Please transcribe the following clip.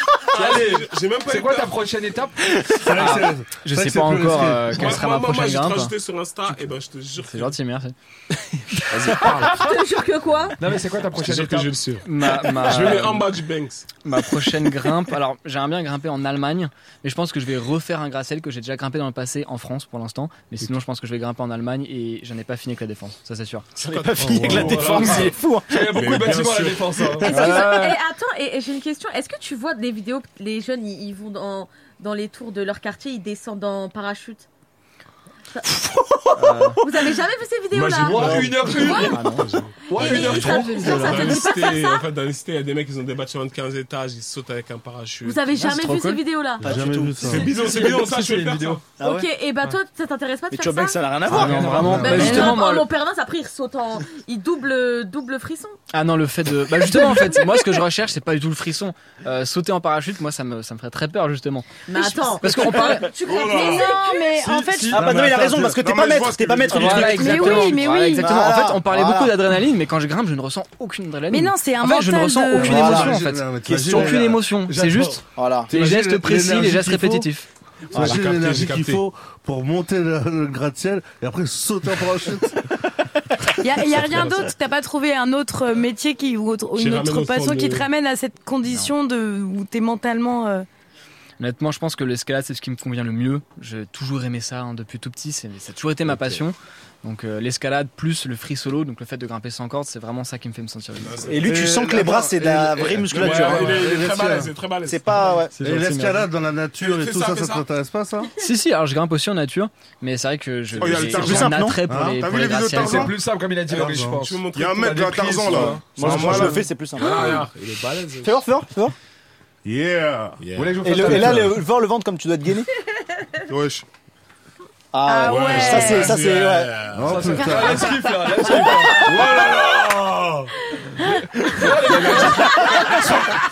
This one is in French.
Allez. J'ai même pas C'est eu quoi peur. ta prochaine étape Ah, je vrai sais que c'est pas plus encore risqué. euh, quelle Moi, sera moi, ma moi, moi, prochaine j'ai grimpe. rajouté sur Insta, et ben, je te jure. C'est gentil, merci. Je te jure que quoi Non mais c'est quoi Je ta te prochaine jure que étape je le suis. Ma- ma- Je me mets en bas du Banks. ma prochaine grimpe. Alors, j'aimerais bien grimper en Allemagne, mais je pense que je vais refaire un gratte-ciel que j'ai déjà grimpé dans le passé en France pour l'instant. Mais sinon, je pense que je vais grimper en Allemagne et j'en ai pas fini avec la défense, ça c'est sûr. J'en ai pas fini avec la Oh, défense, voilà. c'est fou. hein. Il y a beaucoup Mais de bâtiments bien à sûr. la Ah, défense. hein. Est-ce que ça- Eh, attends, et, et j'ai une question. Est-ce que tu vois des vidéos, les jeunes, ils, ils vont dans, dans les tours de leur quartier, ils descendent en parachute Ça- Euh. Vous avez jamais vu ces vidéos-là Moi, Ouah, une heure une. Ah non. Ouah, Et- une heure et ça- trente. ça- ça Dans te les dit pas de cités, faire ça en fait, dans les cités, il y a des mecs, ils ont des bâtiments de 15 étages, ils sautent avec un parachute. Vous avez c'est jamais trop vu cool. ces vidéos-là J'ai jamais vu ça. C'est bidon, c'est bidon, ça, je vais le faire. ça. Ah ouais Ok, et bah toi, ça t'intéresse pas de Mais faire Chobank, ça ça n'a rien à Ah voir. non, hein. vraiment. Bah, Bah, mais justement, non, moi, le- mon père Nas, après il saute en. Il double, double frisson. Ah non, le fait de. Bah justement, en fait, moi ce que je recherche, c'est pas du tout le frisson. Euh, sauter en parachute, moi ça me, ça me ferait très peur, justement. Mais attends, Parce qu'on parlait. tu comprends Oh là là. Non, mais en fait, Ah bah non, il a raison, parce que t'es Non, pas mais je vois maître, ce t'es que pas tu maître veux du dire. truc. Voilà, exactement. oui, mais Voilà, oui. Ah, exactement. En Voilà. fait, on parlait Voilà. beaucoup d'adrénaline, mais quand je grimpe, je ne ressens aucune adrénaline. Mais non, c'est un en fait, je ne mental ressens de- aucune Voilà. émotion, en fait. T'imagines aucune l'éner- émotion, c'est J'adore. juste Voilà. les T'imagines gestes précis, les l'énergie gestes qu'il faut répétitifs. T'imagines j'ai capté, l'énergie j'ai qu'il capté. faut pour monter le, le gratte-ciel et après sauter en parachute. il y a, y a rien d'autre. T'as pas trouvé un autre euh, métier qui ou autre- Qui une ramène autre au passion fond qui de- te ramène à cette condition de où t'es mentalement. euh, Honnêtement, je pense que l'escalade, c'est ce qui me convient le mieux. J'ai toujours aimé ça hein, depuis tout petit, c'est- ça a toujours été ma passion. Donc euh, l'escalade plus le free solo, donc le fait de grimper sans corde, c'est vraiment ça qui me fait me sentir le mieux. Et lui, tu sens que les bras, c'est de la vraie musculature. Ouais, il hein. est- il est Bien très sûr. balèze, il est très balèze. C'est pas, ouais. Et l'escalade dans la nature et Fais tout ça, ça, fais ça ça. t'intéresse pas ça Si, si, alors je grimpe aussi en nature, mais c'est vrai que je- Oh, il y a le j'ai Tarzan, j'ai un non attrait pour Hein les, T'as pour vu les vidéos de les gratte-ciels. Tarzan C'est plus simple comme il a dit, Laurie, je Tarzan. pense. Tu veux Il montrer y a un comment mec t'as là, des prises, hein. Tarzan là. Moi, C'est un moi, je le malade. fais, c'est plus simple. Ah, regarde, il est balèze. Fais voir, fais voir, fais voir. Yeah Yeah. Vous voulez que je vous Et, fasse le- un et là, truc, le, voir le ventre comme tu dois te gainer. Wesh. Ah, Ah ouais. Ça, c'est, ça, c'est, ouais. Oh Ça, ça- putain Let's kiff, là, let's kiff. Oh là là Sors-